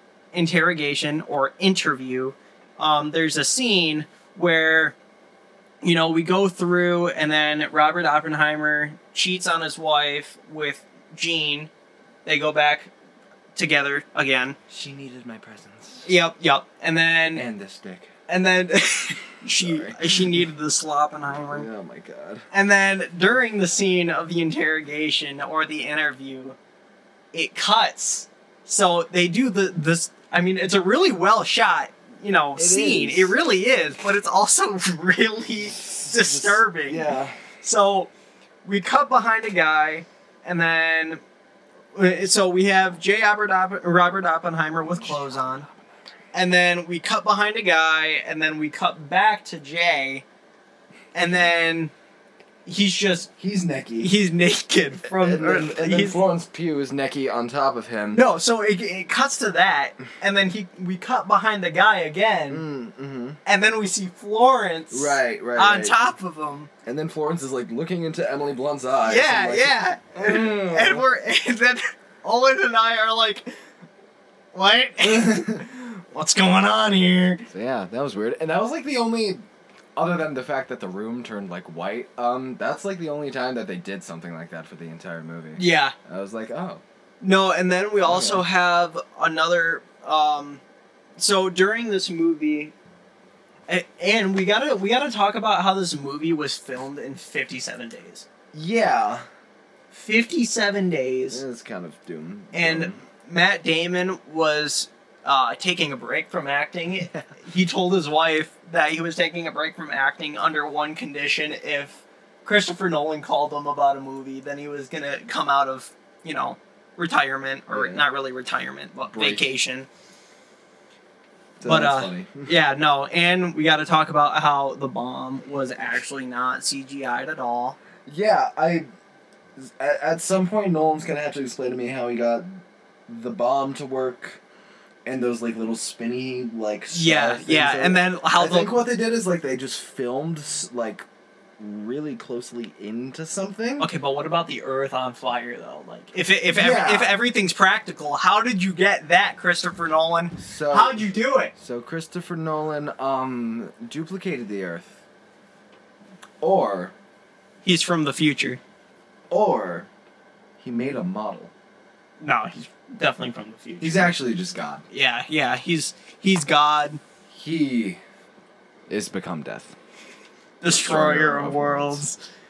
interrogation or interview, um, there's a scene where you know, we go through, and then Robert Oppenheimer cheats on his wife with Jean. They go back together again. She needed my presence. Yep, yep. And then And this dick. and then she Sorry. she needed the Sloppenheimer. Oh my god. And then during the scene of the interrogation or the interview, it cuts. So they do the this. I mean, it's a really well shot, you know, It scene. is. It really is, but it's also really disturbing. Yeah. So we cut behind a guy, and then uh, so we have J. Robert, Oppen- Robert Oppenheimer with clothes on, and then we cut behind a guy, and then we cut back to Jay, and then he's just He's necky. he's naked from and, then, and then he's- Florence Pugh is necky on top of him. no, so it, it cuts to that, and then he we cut behind the guy again, Mm, mhm. and then we see Florence Right, right. on right. top of him. And then Florence is like looking into Emily Blunt's eyes. yeah, and, like, yeah. And Mm. we're and then Owen and I are like, what? What's going on here? So yeah, that was weird. And that was like the only other than the fact that the room turned like white, um, that's like the only time that they did something like that for the entire movie. Yeah. I was like, oh. No, and then we also Okay. have another. Um, so during this movie, a- and we gotta we gotta talk about how this movie was filmed in fifty seven days. Yeah. Fifty seven days. It's kind of doom. And doom. Matt Damon was uh, taking a break from acting. he told his wife that he was taking a break from acting under one condition if Christopher Nolan called him about a movie, then he was going to come out of, you know, retirement, or Yeah. not really retirement, but Break. vacation. So but, that's uh, funny. Yeah, no, and we got to talk about how the bomb was actually not CGI'd at all. Yeah, I. At, at some point, Nolan's gonna have to explain to me how he got the bomb to work, and those like little spinny like. yeah, yeah, and then how I the think what they did is like they just filmed s- like really closely into something. Okay, but what about the Earth on fire though? Like, if it, if ev- Yeah. if everything's practical, how did you get that, Christopher Nolan? So How'd you do it? so Christopher Nolan um duplicated the Earth, or He's from the future. or he made a model. No, he's definitely from the future. He's actually just God. yeah, yeah, he's he's God, He is become death. destroyer of of worlds.